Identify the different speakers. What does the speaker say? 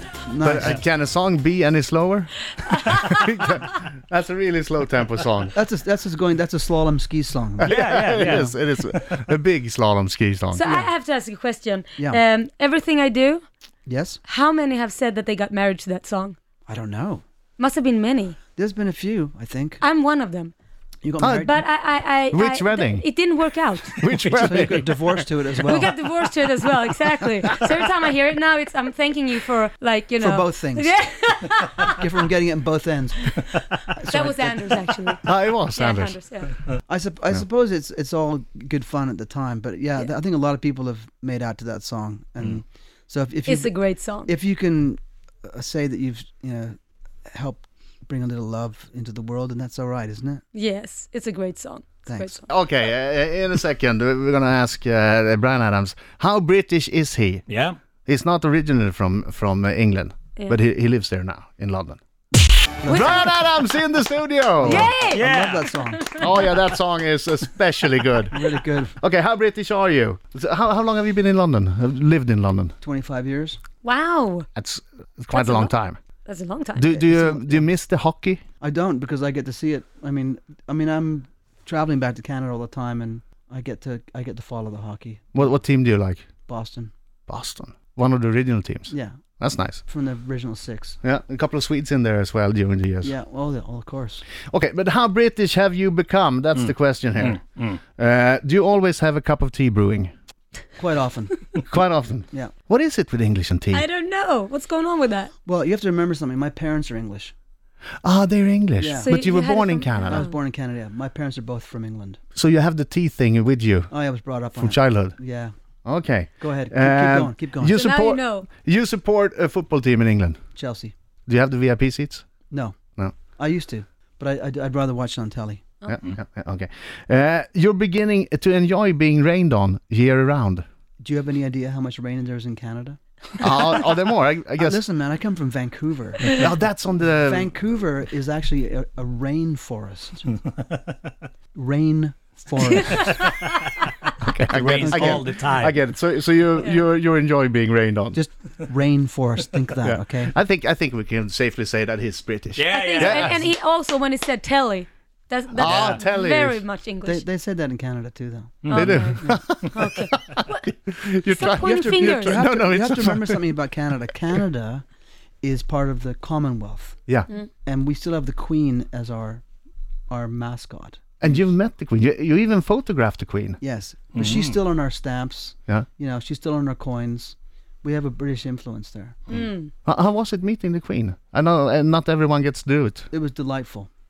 Speaker 1: But
Speaker 2: Nice.
Speaker 1: uh, can a song be any slower? That's a really slow tempo song.
Speaker 2: That's a, that's just going. That's a slalom ski song.
Speaker 1: Uh,
Speaker 3: Yeah, yeah,
Speaker 1: It
Speaker 3: yeah.
Speaker 1: is. It is a big slalom ski song.
Speaker 4: So I have to ask a question.
Speaker 2: Yeah.
Speaker 4: Um, everything I do,
Speaker 2: Yes.
Speaker 4: how many have said that they got married to that song?
Speaker 2: I don't know.
Speaker 4: Must have been many.
Speaker 2: There's been a few. I think
Speaker 4: I'm one of them.
Speaker 2: you got
Speaker 1: Ah,
Speaker 2: married.
Speaker 4: But I, I, I
Speaker 1: Which
Speaker 4: I- th-
Speaker 1: wedding?
Speaker 4: it didn't work out.
Speaker 1: Which
Speaker 2: so you
Speaker 1: way?
Speaker 2: got divorced to it as
Speaker 4: we
Speaker 2: well.
Speaker 4: got divorced to it as well. Exactly. So every time I hear it now, it's I'm thanking you for like you
Speaker 2: For
Speaker 4: know
Speaker 2: both things.
Speaker 4: Yeah,
Speaker 2: Get from getting it in both ends.
Speaker 4: that was Anders actually.
Speaker 1: Ah, it was
Speaker 4: Yeah,
Speaker 1: Anders.
Speaker 4: Anders. Yeah.
Speaker 2: I, sup- I suppose it's it's all good fun at the time, but yeah, th- I think a lot of people have made out to that song, and
Speaker 1: Mm.
Speaker 2: so if, if you
Speaker 4: It's a great song.
Speaker 2: if you can uh, say that you've you know helped bring a little love into the world, and that's all right, isn't it?
Speaker 4: Yes, it's a great song. It's a great
Speaker 2: Thanks.
Speaker 4: song.
Speaker 1: Okay, uh, in a second, uh, we're gonna ask uh, Brian Adams how British is he?
Speaker 3: Yeah.
Speaker 1: He's not originally from from uh, England,
Speaker 4: Yeah.
Speaker 1: but he, he lives there now in London.
Speaker 4: With-
Speaker 1: Brian Adams in the studio.
Speaker 4: Yay!
Speaker 3: Yeah.
Speaker 2: I love that song.
Speaker 1: Oh yeah, that song is especially good.
Speaker 2: really good.
Speaker 1: Okay, how British are you? So How, how long have you been in London? Have lived in London?
Speaker 2: Twenty five years.
Speaker 4: Wow,
Speaker 1: That's quite
Speaker 4: That's
Speaker 1: a
Speaker 4: a
Speaker 1: long
Speaker 4: lot.
Speaker 1: time.
Speaker 4: that's a long time.
Speaker 1: Do do you do you miss the hockey?
Speaker 2: I don't because I get to see it. I mean, I mean, I'm traveling back to Canada all the time, and I get to I get to follow the hockey.
Speaker 1: What what team do you like?
Speaker 2: Boston,
Speaker 1: Boston, one of the original teams.
Speaker 2: yeah,
Speaker 1: That's nice.
Speaker 2: from the original six.
Speaker 1: Yeah, a couple of Swedes in there as well during the years.
Speaker 2: Yeah, well, the- well, of course.
Speaker 1: Okay, but how British have you become? That's
Speaker 2: Mm.
Speaker 1: the question here. Uh, do you always have a cup of tea brewing?
Speaker 2: Quite often.
Speaker 1: Quite often.
Speaker 2: Yeah.
Speaker 1: What is it with English and tea?
Speaker 4: I don't know what's going on with that.
Speaker 2: Well, you have to remember something. My parents are English.
Speaker 1: Ah, they're English.
Speaker 2: Yeah.
Speaker 4: So
Speaker 1: but you, were
Speaker 4: you- you had it
Speaker 1: born in
Speaker 4: from-
Speaker 1: Canada.
Speaker 2: I was born in Canada. yeah. My parents are both from England. Oh,
Speaker 1: So you have the tea thing with you
Speaker 2: I was brought up
Speaker 1: from
Speaker 2: on it.
Speaker 1: childhood.
Speaker 2: Yeah.
Speaker 1: Okay.
Speaker 2: Go ahead. Keep,
Speaker 1: Um,
Speaker 2: keep going. Keep going.
Speaker 1: You
Speaker 4: So now you
Speaker 1: support
Speaker 4: know.
Speaker 1: you support a football team in England.
Speaker 2: Chelsea.
Speaker 1: Do you have the VIP seats?
Speaker 2: No.
Speaker 1: No.
Speaker 2: I used to, but I, I'd, I'd rather watch it on telly.
Speaker 1: Yeah,
Speaker 2: Mm-hmm.
Speaker 1: yeah, yeah, okay. Uh, you're beginning to enjoy being rained on year round.
Speaker 2: Do you have any idea how much rain there is in Canada?
Speaker 1: are, are there more? I, I guess.
Speaker 2: Listen, man, I come from Vancouver.
Speaker 1: Oh, that's on the.
Speaker 2: Vancouver is actually a, a rainforest. rain forest.
Speaker 1: I
Speaker 3: It rains
Speaker 1: I
Speaker 3: all the time.
Speaker 1: I get it. So, so you you you enjoy being rained on.
Speaker 2: Just rainforest. Think that,
Speaker 1: Yeah.
Speaker 2: okay?
Speaker 1: I think I think we can safely say that he's British.
Speaker 3: Yeah,
Speaker 4: I think,
Speaker 3: yeah.
Speaker 4: and, and he also when he said telly, that's, that's
Speaker 1: Ah, telly
Speaker 4: very
Speaker 1: is-
Speaker 4: much
Speaker 2: They,
Speaker 4: English.
Speaker 2: they said that in Canada too, though.
Speaker 4: Oh,
Speaker 1: They do.
Speaker 4: no. okay.
Speaker 1: You're trying-
Speaker 4: Stop
Speaker 1: you have
Speaker 4: pointing
Speaker 1: to- you're trying-
Speaker 4: fingers.
Speaker 2: You have,
Speaker 1: No,
Speaker 2: to,
Speaker 1: no,
Speaker 2: you
Speaker 1: it's
Speaker 2: have to remember something about Canada. Canada is part of the Commonwealth,
Speaker 1: Yeah.
Speaker 2: and we still have the Queen as our our mascot.
Speaker 1: And you've met the Queen. You, you even photographed the Queen.
Speaker 2: Yes, but she's still on our stamps.
Speaker 1: Mm-hmm. Yeah.
Speaker 2: You know, she's still on our coins. We have a British influence there.
Speaker 1: How, how was it meeting the Queen? I know and not everyone gets to do it.
Speaker 2: It was delightful.